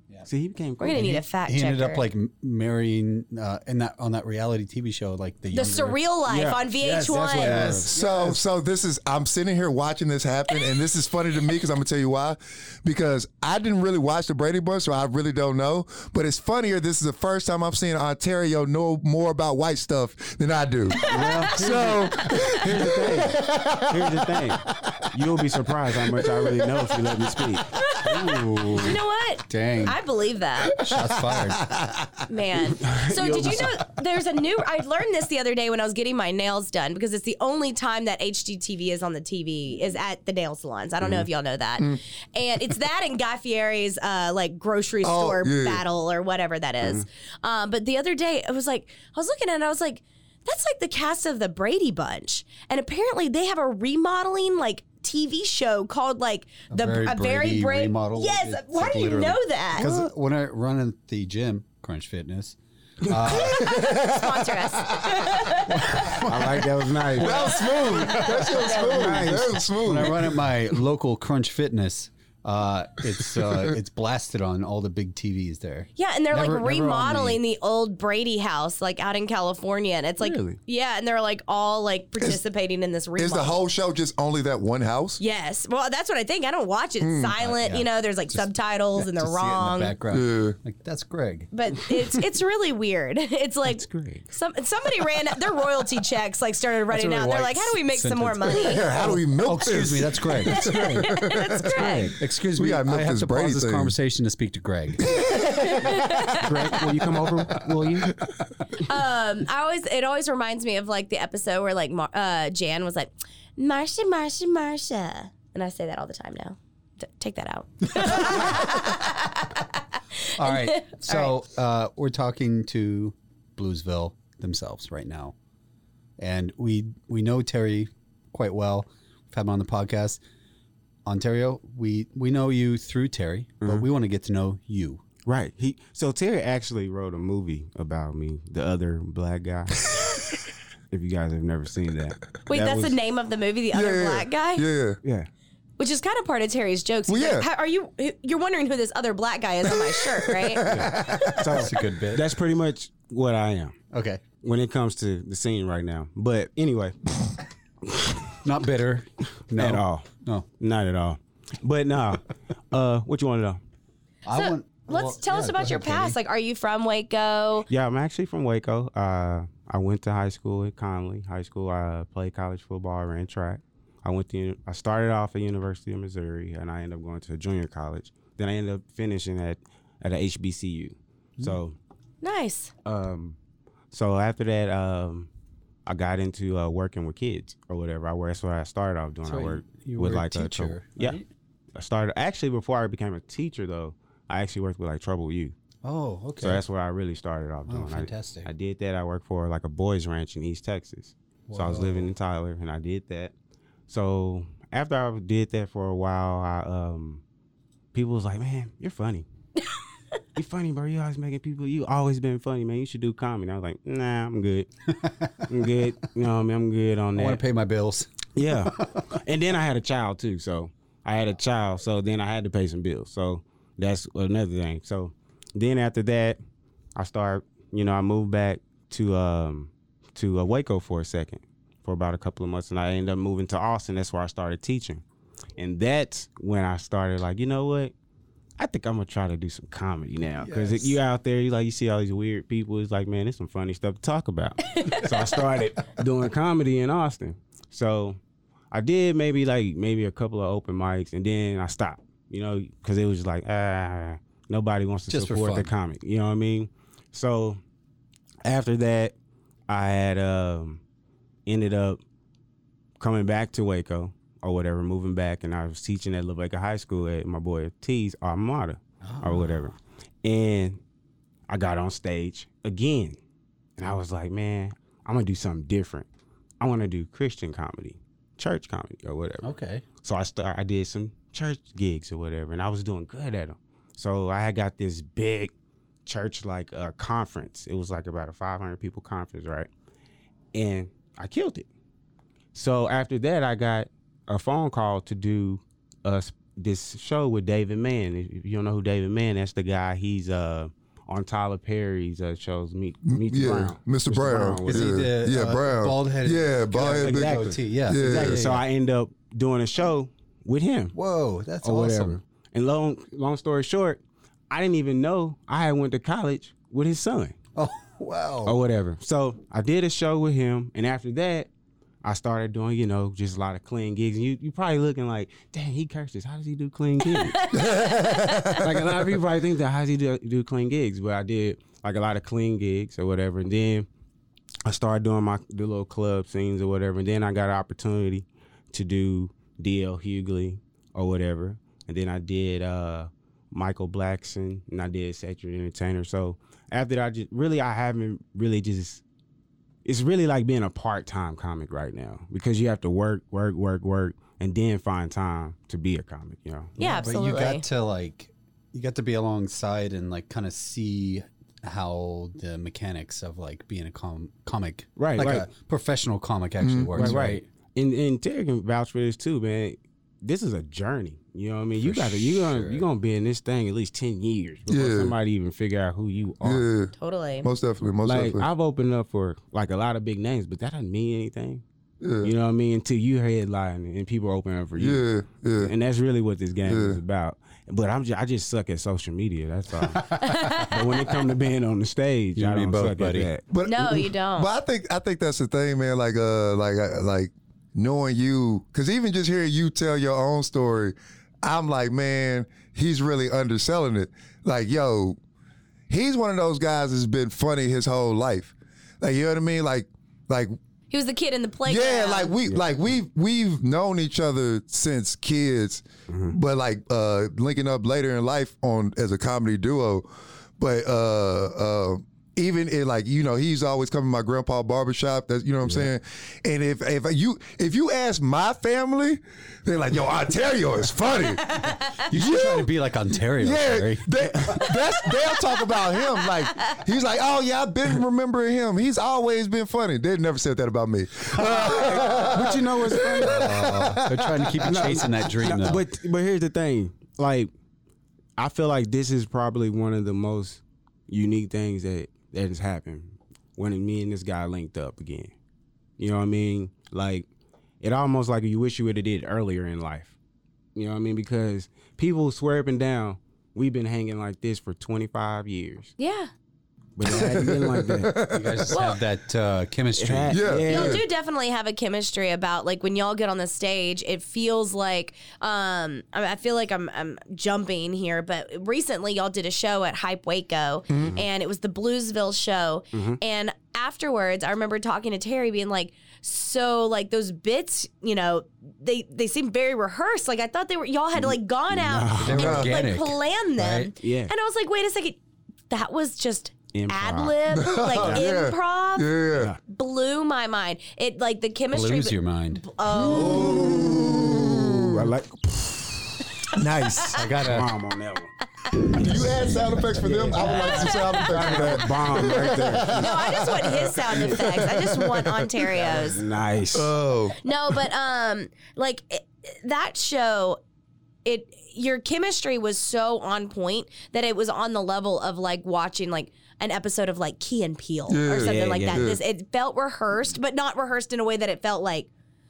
See, he became cool. We're gonna need a fact He checker. ended up like m- marrying uh, in that on that reality TV show, like the the younger- surreal life Yeah. on VH1. Yes, that's what it uh, was. so so this is I'm sitting here watching this happen, and this is funny to me because I'm gonna tell you why. Because I didn't really watch the Brady Bunch, so I really don't know. But it's funnier. This is the first time I'm seeing Ontario know more about white stuff than I do. so Here's the thing. Here's the thing. You'll be surprised how much I really know if you let me speak. Ooh. You know what? Dang. I believe that. Shots fired. Man. So did you know there's a new I learned this the other day when I was getting my nails done because it's the only time that HGTV is on the TV is at the nail salons. I don't Mm. know if y'all know that. And it's that and Guy Fieri's uh, like grocery Oh, store yeah. battle or whatever that is. Mm-hmm. Um, but the other day it was like I was looking at it I was like that's like the cast of the Brady Bunch. And apparently they have a remodeling like TV show called like the Very a very Brady Bra- remodel. Yes, It's why like do you literally- know that? Because when I run at the gym, Crunch Fitness, Sponsor us. I like that was nice. that was smooth. That shit was smooth. That was when I smooth. run at my local Crunch Fitness, uh, it's uh, it's blasted on all the big TVs there. Yeah, and they're Never- like never on remodeling the old Brady house, like out in California, and it's like, Really? yeah, and they're like all like participating in this remodel. Is the whole show just only that one house? Yes, well, that's what I think. I don't watch it. It's silent, you know. There's like subtitles, and they're To see it in the wrong. background. Yeah. Like that's Greg. but it's it's really weird. It's like great. some somebody ran their royalty checks like started running really out. They're white like, how do we make some more sentence. money? Yeah, how do we milk Oh, excuse me, this? that's Greg. That's Greg. That's great. Excuse We me, gotta milk I have this to Brady pause this thing. conversation to speak to Greg. Greg, will you come over? Will you? Um, I always it always reminds me of like the episode where like Mar- uh, Jan was like, Marsha, Marsha, Marsha, and I say that all the time now. T- take that out. All right. So Uh, we're talking to Bluesville themselves right now, and we we know Terry quite well. We've had him on the podcast. Ontario, we we know you through Terry, but we want to get to know you. Right. He so Terry actually wrote a movie about me, the other black guy. if you guys have never seen that. Wait, That that's was- the name of the movie, The Other Yeah. Black Guy, Yeah. Yeah. which is kind of part of Terry's jokes. Well, He's yeah. like, "How- are you? You're wondering who this other black guy is on my shirt, right? That's a good bit. That's pretty much what I am Okay, when it comes to the scene right now. But anyway, not bitter, no. at all. No, Not at all. But nah. uh what you want to know? I want. Let's well, tell yeah, us go about your ahead, Terry. past. Like, are you from Waco? Yeah, I'm actually from Waco. Uh, I went to high school at Conley High School. I played college football, ran track. I went to I started off at University of Missouri, and I ended up going to a junior college. Then I ended up finishing at at a HBCU. So, Nice. Mm-hmm. um, so after that, um, I got into uh, working with kids or whatever. I work. That's what I started off doing. So I you- worked you with were a like a trou- teacher, yeah. right? I started actually before I became a teacher though. I actually worked with like Trouble Youth. Oh, okay. Oh, So that's where I really started off doing. I- fantastic. I, did that. I worked for like a boys ranch in East Texas. So I was living in Tyler and I did that. So after I did that for a while, I um people was like, Man, you're funny. you funny, bro. You always making people you always been funny, man. You should do comedy. I was like, nah, I'm good. I'm good. You know what I mean? I'm good on I that. want to pay my bills. Yeah. and then I had a child too. So I had a child. So then I had to pay some bills. So that's another thing. So then after that, I start, you know, I moved back to um to uh, Waco for a second for about a couple of months and I ended up moving to Austin. That's where I started teaching. And that's when I started like, you know what? I think I'm gonna try to do some comedy now because Yes. you out there, you like you see all these weird people. It's like, man, there's some funny stuff to talk about. so I started doing comedy in Austin. So I did maybe like maybe a couple of open mics, and then I stopped. You know, because it was just like ah, nobody wants to Just for support the fun. comic. You know what I mean? So after that, I had um, ended up coming back to Waco or whatever, moving back, and I was teaching at Lavaca High School at my boy T's alma mater Uh-huh. or whatever. And I got on stage again, and I was like, man, I'm gonna do something different. I want to do Christian comedy, church comedy, or whatever. Okay. So I start, I did some church gigs or whatever, and I was doing good at them. So I had got this big church like uh, conference. It was like about a 500 people conference, right? And I killed it. So after that, I got a phone call to do uh, this show with David Mann. If if you don't know who David Mann, that's the guy. He's uh, on Tyler Perry's uh, shows. Meet, Meet the yeah, Brown. Mr. Brown. whatever. yeah, the, yeah, uh, Brown. bald-headed Yeah, bald headed. Exactly. Big OT. Yeah. Yeah. Exactly. So I end up doing a show with him Whoa, that's or awesome. whatever. And long long story short, I didn't even know I had went to college with his son Oh, wow. or whatever. So I did a show with him, and after that, I started doing you know just a lot of clean gigs. And you you probably looking like, dang, he curses. How does he do clean gigs? like a lot of people probably think that how does he do, do clean gigs? But I did like a lot of clean gigs or whatever, and then I started doing my the little club scenes or whatever, and then I got an opportunity to do DL Hughley or whatever, and then I did uh, Michael Blackson and I did Saturday Entertainer. So after that, I just really I haven't really just. It's really like being a part time comic right now because you have to work, work, work, work, and then find time to be a comic. You know. Yeah, absolutely. But you got to like, you got to be alongside and like kind of see how the mechanics of like being a com- comic, Right, Like right. Mm-hmm. a professional comic actually works, right? And and Terry can vouch for this too, man. This is a journey. You know what I mean? You got to you gonna you gonna be in this thing at least ten years before Yeah. somebody even figure out who you are. Yeah, totally. most definitely. Most Oh. Like definitely. I've opened up for like a lot of big names, but that doesn't mean anything. Yeah. You know what I mean? Until you headline and people open up for you. yeah, yeah. And that's really what this game is Yeah. about. But I'm just, I just suck at social media. That's all. but when it comes to being on the stage, You I and me don't both, suck buddy. at that. But No, you don't. But I think I think that's the thing, man. Like uh, like uh, like knowing you, because even just hearing you tell your own story, I'm like, man, he's really underselling it. Like, yo, he's one of those guys that's been funny his whole life. Like, you know what I mean? Like, like He was the kid in the playground. yeah, like we like we've we've known each other since kids, but like uh linking up later in life on as a comedy duo. But uh uh even in like you know he's always coming to my grandpa barbershop that's you know what i'm saying and if if you if you ask my family they're like yo ontario is funny You should try to be like Ontario. yeah, Terry. they, that's they'll talk about him. Like he's like, oh yeah, I've been remembering him. He's always been funny. They never said that about me. Uh, But you know what's funny? Uh, they're trying to keep you chasing that dream, No, though. But but here's the thing. Like, I feel like this is probably one of the most unique things that that has happened when me and this guy linked up again. You know what I mean? Like, it almost like you wish you would have did earlier in life. You know what I mean? Because people swear up and down, we've been hanging like this for 25 years, yeah. but it hadn't been like that. you guys just have that uh, It chemistry. had- Yeah. Y'all do definitely have a chemistry about like when y'all get on the stage, it feels like um I I feel like I'm I'm jumping here, but recently y'all did a show at Hype Waco and it was the Bluesville show. And afterwards I remember talking to Terry being like, so like those bits, you know, they they seem very rehearsed. Like I thought they were y'all had like gone out They and were like organic, planned them. right? Yeah. And I was like, wait a second, that was just Improv. ad lib, like Yeah. improv yeah. blew my mind. It like the chemistry. Lose be- your mind. Oh, Ooh, I like Nice. I got a mom on that one. You had sound effects for them. I would like some sound effects for that. Bomb right there. No, I just want his sound effects. I just want Ontario's. nice. Oh, No, but um, like it, that show, it your chemistry was so on point that it was on the level of like watching like an episode of like Key and Peele or Yeah. something Yeah, like yeah. that. Yeah. This it felt rehearsed, but not rehearsed in a way that it felt like